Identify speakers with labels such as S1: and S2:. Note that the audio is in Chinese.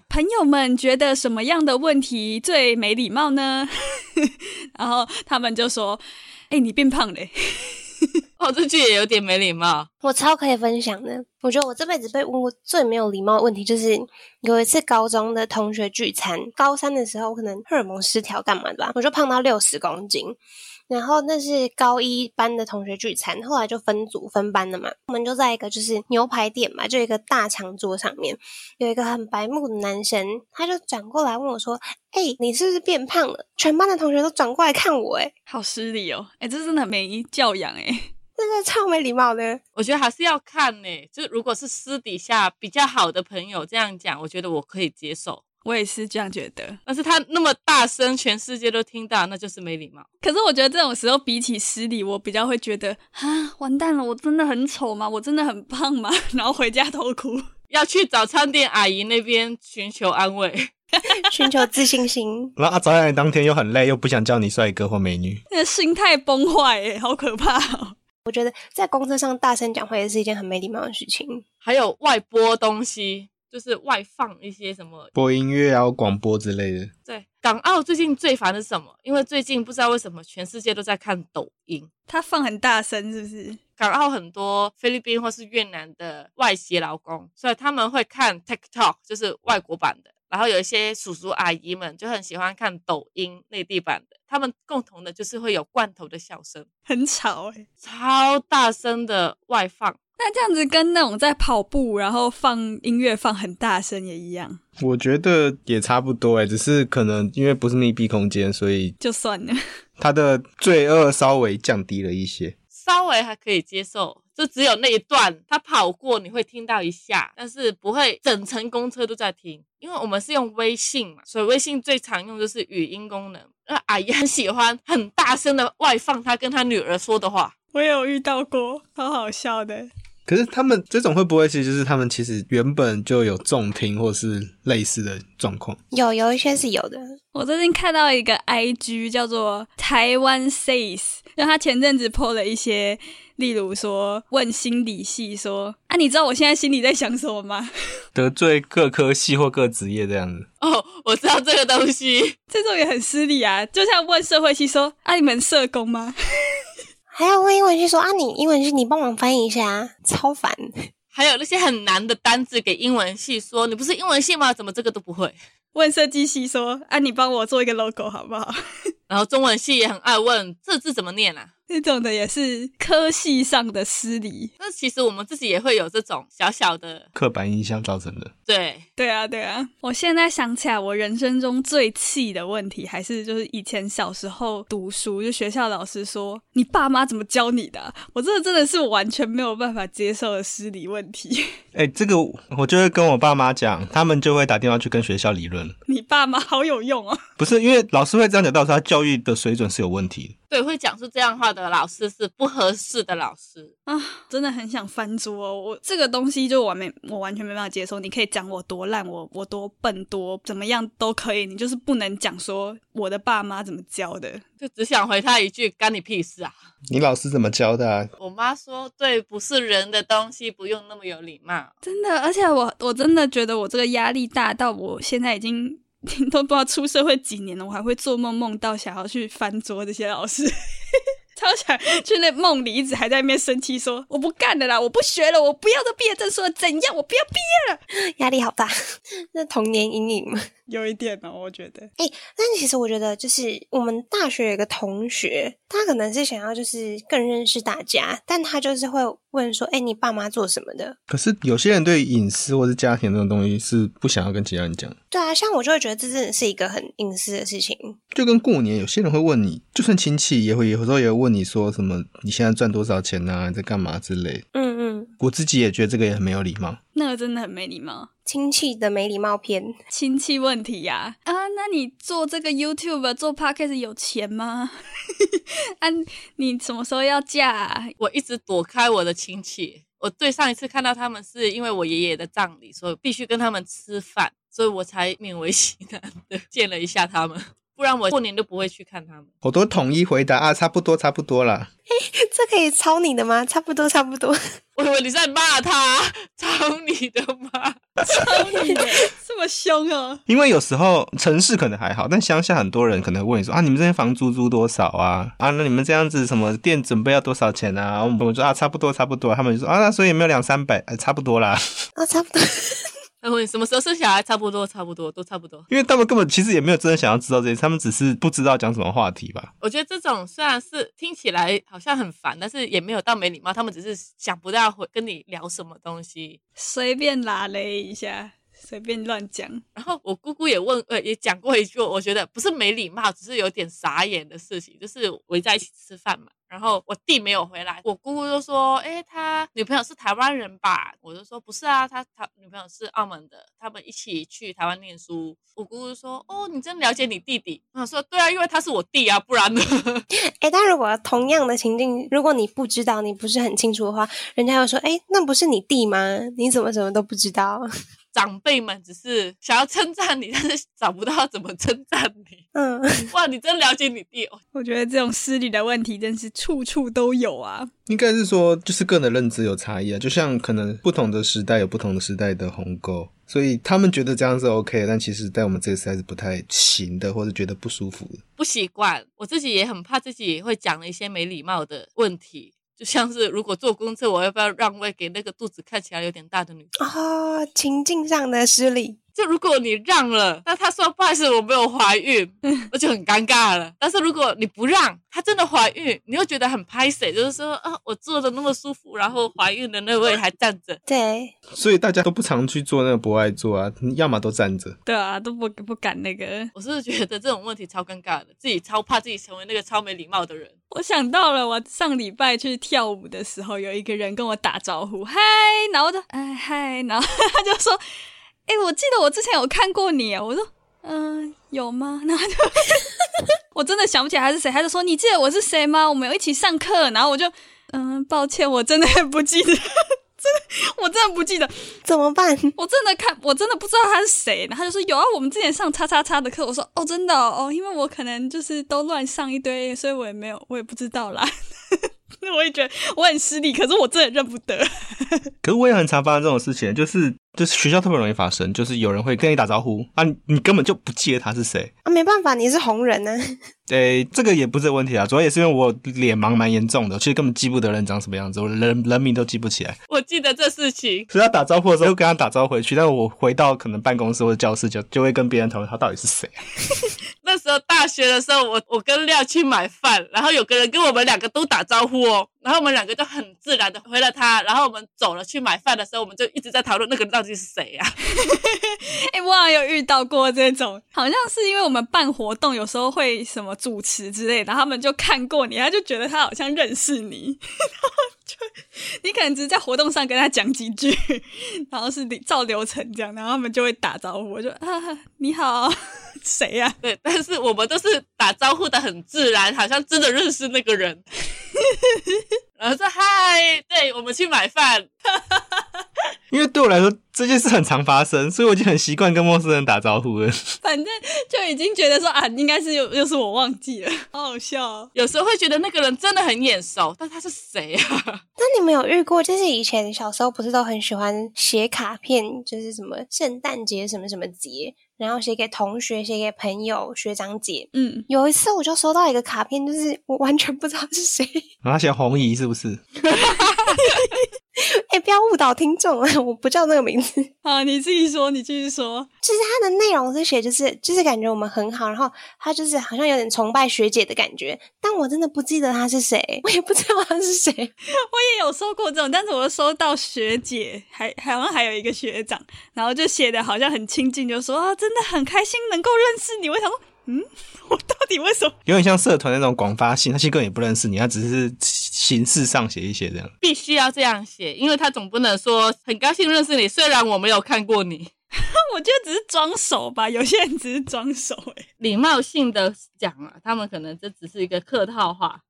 S1: 朋友们觉得什么样的问题最没礼貌呢？ 然后他们就说，哎、你变胖嘞、
S2: 哦，这句也有点没礼貌。
S3: 我超可以分享的。我觉得我这辈子被问过最没有礼貌的问题，就是有一次高中的同学聚餐，高三的时候我可能荷尔蒙失调干嘛的吧，我就胖到六十公斤。然后那是高一班的同学聚餐，后来就分组分班了嘛。我们就在一个就是牛排店嘛，就一个大长桌上面，有一个很白目的男生，他就转过来问我说：“哎、你是不是变胖了？”全班的同学都转过来看我、哎，
S1: 好失礼哦！哎、这真的很没教养哎、
S3: 真的超没礼貌的。
S2: 我觉得还是要看呢、就如果是私底下比较好的朋友这样讲，我觉得我可以接受。
S1: 我也是这样觉得。
S2: 但是他那么大声，全世界都听到，那就是没礼貌。
S1: 可是我觉得这种时候，比起失礼，我比较会觉得啊，完蛋了，我真的很丑吗？我真的很胖吗？ 然后回家偷哭。
S2: 要去早餐店阿姨那边寻求安慰。
S3: 寻求自信心。
S4: 然后啊，早点来当天又很累，又不想叫你帅哥或美女。
S1: 那心态崩坏哎、好可怕哦！
S3: 在公车上大声讲话也是一件很没礼貌的事情。
S2: 还有外播东西，就是外放一些什么。
S4: 播音乐啊、广播之类的，
S2: 对，港澳最近最烦的是什么？因为最近不知道为什么全世界都在看抖音。
S1: 他放很大声是不是？
S2: 港澳很多菲律宾或是越南的外籍劳工，所以他们会看 TikTok，就是外国版的。然后有一些叔叔阿姨们就很喜欢看抖音内地版的，他们共同的就是会有罐头的笑声，
S1: 很吵哎、
S2: 超大声的外放。
S1: 那这样子跟那种在跑步然后放音乐放很大声也一样，
S4: 我觉得也差不多哎，只是可能因为不是密闭空间，所以
S1: 就算了。
S4: 他的罪恶稍微降低了一些。
S2: 稍微还可以接受，就只有那一段他跑过你会听到一下，但是不会整层公车都在听，因为我们是用微信嘛，所以微信最常用就是语音功能。那阿姨很喜欢很大声的外放她跟她女儿说的话，
S1: 我也有遇到过，好好笑的。
S4: 可是他们这种会不会其实就是他们其实原本就有重听或是类似的状况？
S3: 有有一些是有的，
S1: 我最近看到一个 IG 叫做台湾 says，就他前阵子 PO 了一些，例如说问心理系说啊，你知道我现在心里在想什么吗？
S4: 得罪各科系或各职业这样子，
S2: 哦，我知道这个东西，
S1: 这种也很失礼啊，就像问社会系说啊，你们社工吗？
S3: 还要问英文系说啊，你英文系你帮忙翻译一下啊，超烦。
S2: 还有那些很难的单字给英文系说，你不是英文系吗？怎么这个都不会？
S1: 问设计系说啊，你帮我做一个 logo 好不好？
S2: 然后中文系也很爱问这字怎么念啊？
S1: 这种的也是科系上的失礼。
S2: 那其实我们自己也会有这种小小的，
S4: 刻板印象造成的。
S2: 对，
S1: 对啊，对啊，我现在想起来，我人生中最气的问题，还是就是以前小时候读书，就学校老师说你爸妈怎么教你的啊、我这个真的是完全没有办法接受的失礼问题。
S4: 哎、这个我就会跟我爸妈讲，他们就会打电话去跟学校理论。
S1: 你爸妈好有用哦，
S4: 不是因为老师会这样讲，到时候他教育的水准是有问题的。
S2: 对，会讲出这样话的老师是不合适的老师。
S1: 啊，真的很想翻桌、哦。我这个东西就完没，我完全没办法接受。你可以讲我多烂，我我多笨多怎么样都可以，你就是不能讲说我的爸妈怎么教的。
S2: 就只想回他一句：“干你屁事啊
S4: 你老师怎么教的、啊？！”
S2: 我妈说：“对，不是人的东西不用那么有礼貌。
S1: 真的，而且我我真的觉得我这个压力大到我现在已经 都不知道出社会几年了，我还会做梦梦到想要去翻桌这些老师。 超想去那梦里一直还在那边生气说，我不干了啦，我不学了，我不要这毕业证书了，怎样，我不要毕业，
S3: 压力好大， 那童年阴影嘛。
S1: 有一点哦，我觉得
S3: 但其实我觉得，就是我们大学有一个同学，他可能是想要就是更认识大家，但他就是会问说：“哎、你爸妈做什么的
S4: 可是有些人对隐私或是家庭这种东西是不想要跟其他人讲，？”
S3: 对啊，像我就会觉得这真的是一个很隐私的事情。
S4: 就跟过年有些人会问你，就算亲戚也会有时候也会问你说什么你现在赚多少钱啊，你在干嘛之类。
S3: 嗯嗯，
S4: 我自己也觉得这个也很没有礼貌。
S1: 那个真的很没礼貌。
S3: 亲戚的没礼貌篇，
S1: 亲戚问题呀、啊！那你做这个 YouTube 做 Podcast 有钱吗？ 啊，你什么时候要嫁啊、
S2: 我一直躲开我的亲戚。我对上一次看到他们是因为我爷爷的葬礼，所以必须跟他们吃饭，所以我才勉为其难的 见了一下他们，不然我过年都不会去看他们。
S4: 我都统一回答啊，差不多，差不多啦。
S3: 这可以抄你的吗？差不多，差不多。
S2: 我以为你在骂他，操你的妈！
S1: 这么凶哦！
S4: 因为有时候城市可能还好，但乡下很多人可能会问你说啊，你们这边房租租多少啊？啊，那你们这样子什么店准备要多少钱啊？我们我说啊，差不多，差不多。他们就说啊，那所以有没有两三百？哎，差不多啦。
S3: 啊，差不多。
S2: 他问你什么时候生小孩，差不多，差不多，都差不多。
S4: 因为他们根本其实也没有真的想要知道这些，他们只是不知道讲什么话题吧。
S2: 我觉得这种虽然是听起来好像很烦，但是也没有到没礼貌，他们只是想不到会跟你聊什么东西。
S1: 随便拉嘞一下，随便乱讲。
S2: 然后我姑姑也问，呃，也讲过一句，我觉得不是没礼貌，只是有点傻眼的事情，就是围在一起吃饭嘛。然后我弟没有回来，我姑姑就说：“诶，他女朋友是台湾人吧？”我就说：“不是啊，他他女朋友是澳门的，他们一起去台湾念书。”我姑姑就说：“哦，你真了解你弟弟。”我想说：“对啊，因为他是我弟啊，不然呢？”
S3: 哎、但如果同样的情境，如果你不知道，你不是很清楚的话，人家会说：“哎、那不是你弟吗？你怎么什么都不知道
S2: 长辈们只是想要称赞你，但是找不到怎么称赞你？”。
S3: 嗯，
S2: 哇，你真了解你弟哦！
S1: 我觉得这种失礼的问题真是处处都有啊！
S4: 应该是说，就是个人的认知有差异啊，就像可能不同的时代有不同的时代的鸿沟，所以他们觉得这样是 OK，的但其实在我们这个时代是不太行的，或者觉得不舒服的。
S2: 不习惯，我自己也很怕自己会讲了一些没礼貌的问题，就像是如果坐公车，我要不要让位给那个肚子看起来有点大的女生？
S3: 哦，情境上的失礼，
S2: 就如果你让了，那她说不好意思，我没有怀孕，我就很尴尬了。但是如果你不让，她真的怀孕，你又觉得很拍谁，就是说啊，我坐的那么舒服，然后怀孕的那位还站着，
S3: 对，
S4: 所以大家都不常去做那个博爱座啊，要么都站着。
S1: 对啊，都不不敢那个。
S2: 我是觉得这种问题超尴尬的，自己超怕自己成为那个超没礼貌的人。
S1: 我想到了，我上礼拜去跳舞的时候，有一个人跟我打招呼，嗨，然后我就哎嗨，然后 他就说，哎、我记得我之前有看过你啊，我说，嗯、有吗？ 然后他就我真的想不起来他是谁，他就说你记得我是谁吗？我们有一起上课，然后我就，嗯、抱歉，我真的不记得，真 的我真的不记得，
S3: 怎么办？
S1: 我真的看，我真的不知道他是谁。然后他就说有啊，我们之前上叉叉叉的课。我说哦，真的哦，哦因为我可能就是都乱上一堆，所以我也没有，我也不知道啦。 我也觉得我很失礼，可是我真的认不得。
S4: 可是我也很常发生这种事情，就是就是学校特别容易发生，就是有人会跟你打招呼啊你，你根本就不记得他是谁。
S3: 啊，没办法，你是红人呢、啊
S4: 诶、这个也不是问题啊，主要也是因为我脸盲蛮严重的，其实根本记不得人长什么样子，我人人名都记不起来。
S2: 我记得这事情，
S4: 所以他打招呼的时候就跟他打招呼回去，但我回到可能办公室或者教室就就会跟别人讨论他到底是谁。
S2: 那时候大学的时候，我我跟廖去买饭，然后有个人跟我们两个都打招呼哦，然后我们两个就很自然的回了他，然后我们走了去买饭的时候，我们就一直在讨论那个人到底是谁啊呀、
S1: 哎、我好像有遇到过这种，好像是因为我们办活动，有时候会什么主持之类的，然后他们就看过你，他就觉得他好像认识你， 然后就你可能只是在活动上跟他讲几句，然后是你照流程这样，然后他们就会打招呼，我就啊你好， 谁啊呀、
S2: 对，但是我们都是打招呼的很自然，好像真的认识那个人。然后说嗨，对我们去买饭，
S4: 因为对我来说这件事很常发生，所以我已经很习惯跟陌生人打招呼了。
S1: 反正 就已经觉得说啊，应该是又又是我忘记了，好好笑、哦。
S2: 有时候会觉得那个人真的很眼熟，但他是谁啊？
S3: 那你们有遇过，就是以前小时候不是都很喜欢写卡片，就是什么圣诞节什么什么节，然后写给同学、写给朋友、学长姐。
S1: 嗯，
S3: 有一次我就收到一个卡片，就是我完全不知道是谁。
S4: 然后写红姨是不是？
S3: 哎、不要误导听众啊！我不叫那个名字。
S1: 好，你自己说，你继续说。
S3: 就是它的内容是写，就是就是感觉我们很好，然后他就是好像有点崇拜学姐的感觉，但我真的不记得他是谁，我也不知道他是谁。
S1: 我也有收过这种，但是我收到学姐，还好像还有一个学长，然后就写的好像很亲近，就说啊，真的很开心能够认识你。我想说，嗯， 我到底为什么？
S4: 有点像社团那种广发信，他其实根本也不认识你，他只是形式上写一写这样。
S2: 必须要这样写，因为他总不能说很高兴认识你，虽然我没有看过你。
S1: 我觉得只是装熟吧，有些人只是装熟哎、欸
S2: 礼貌性的讲啊，他们可能这只是一个客套话。